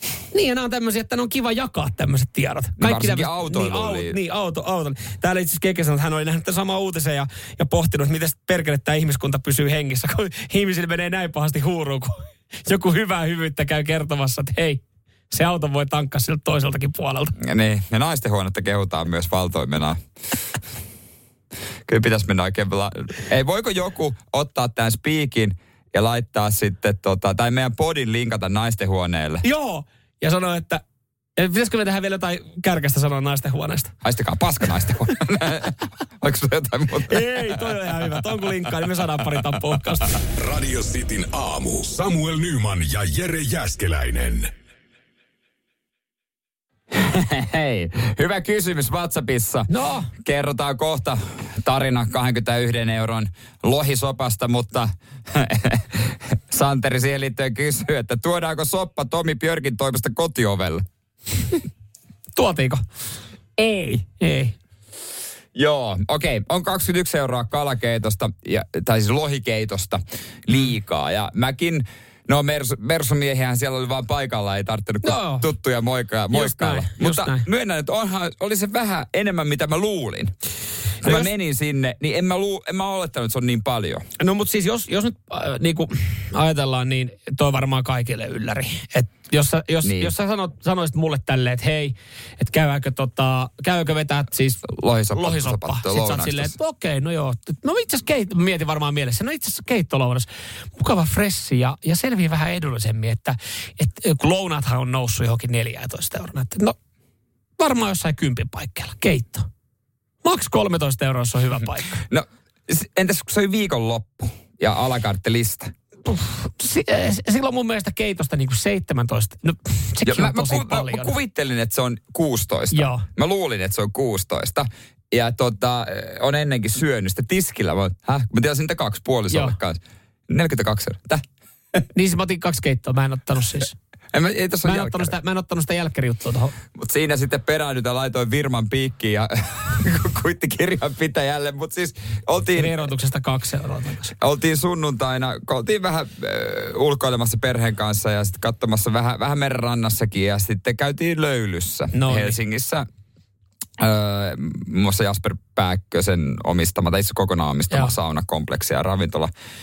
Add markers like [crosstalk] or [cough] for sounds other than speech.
Niin, ja nämä on tämmöisiä, että ne on kiva jakaa tämmöiset tiedot. varsinkin tämmöiset- autoiluun Niin, au, liit- niin auto, auto. Täällä itse asiassa Keke sanoi, että hän oli nähnyt tämän saman uutisen ja, ja pohtinut, että miten perkele tämä ihmiskunta pysyy hengissä, kun [laughs] ihmisillä menee näin pahasti huuruun, kun [laughs] joku hyvää hyvyyttä käy kertomassa, että hei, se auto voi tankkaa siltä toiseltakin puolelta. Ja, niin, ja naisten huonetta kehutaan myös valtoimena. Kyllä pitäisi mennä oikein... La- Ei, voiko joku ottaa tämän spiikin ja laittaa sitten, tota, tai meidän podin linkata naisten huoneelle? Joo, ja sanoi, että Eh, Pitäisikö me tehdä vielä jotain kärkästä sanoa naisten huoneesta? Haistakaa paska naisten huoneeseen. [laughs] Oliko sulla jotain muuta? [laughs] Ei, toi on ihan hyvä. Tuon kun linkkaa, niin me saadaan pari [laughs] tappaa uhkausta. Radio Cityn aamu. Samuel Nyman ja Jere Jäskeläinen. Hei, hyvä kysymys WhatsAppissa. No? Kerrotaan kohta tarina 21 euron lohisopasta, mutta [laughs] Santeri siihen liittyen kysyy, että tuodaanko soppa Tomi Björkin toimesta kotiovelle? Tuotiinko? Ei. Ei. Joo, okei. Okay. On 21 euroa kalakeitosta, ja, tai siis lohikeitosta liikaa. Ja mäkin, no mers, mersumiehiähän siellä oli vaan paikalla, ei tarvinnut Joo. no. tuttuja moikkaa, moikkailla. näin, just Mutta näin. myönnän, että onhan, oli se vähän enemmän, mitä mä luulin. Kun No mä jos- menin sinne, niin en mä, luu, en mä olettanut, että se on niin paljon. No mutta siis jos, jos nyt äh, niinku, ajatellaan, niin toi varmaan kaikille ylläri. Et jos, sä, jos, Niin. niin. jos sä sanot, sanoisit mulle tälleen, että hei, että käydäänkö, tota, käydäänkö vetää siis Lohisoppa- lohisoppa. soppa- Sitten sä oot lounaasta. silleen, että okei, no joo. No itse asiassa keit, mietin varmaan mielessä, no itse asiassa keittolounas. Mukava fressi ja, ja selvii vähän edullisemmin, että et, äh, kun lounaathan on noussut johonkin 14 euroa. Että, no varmaan jossain kympin paikkeilla, keitto. Maks 13 euroa, se [laughs] on hyvä paikka. No, s- entäs kun se oli viikonloppu ja alakarttelista? Si- eh, silloin mun mielestä keitosta niinku 17. No, pff, sekin mä, on tosi mä, ku- paljon. Mä, mä kuvittelin, että se on 16. Joo. Mä luulin, että se on 16. Ja tota, on ennenkin syönyt sitä tiskillä. Mä, oon, häh? mä tilasin niitä kaksi puolisolle Joo. kanssa. 42 euroa. Täh? niin siis mä otin kaksi keittoa, mä en ottanut siis. En mä, ei tässä Mä ole en, ottanut jälkeä. sitä, mä en ottanut sitä jälkkärijuttua tuohon. Mut siinä sitten peräännyt ja laitoin firman piikkiin ja [laughs] kuittikirjan pitäjälle. Mut siis oltiin, Erotuksesta kaksi euroa takaisin. oltiin sunnuntaina, kun oltiin vähän äh, ulkoilemassa perheen kanssa ja sitten katsomassa vähän, vähän merenrannassakin ja sitten käytiin löylyssä No niin. Helsingissä. Öö, muun muassa Jasper Pääkkösen omistama, tai itse kokonaan omistama Joo. Joo. saunakompleksi ja ravintola.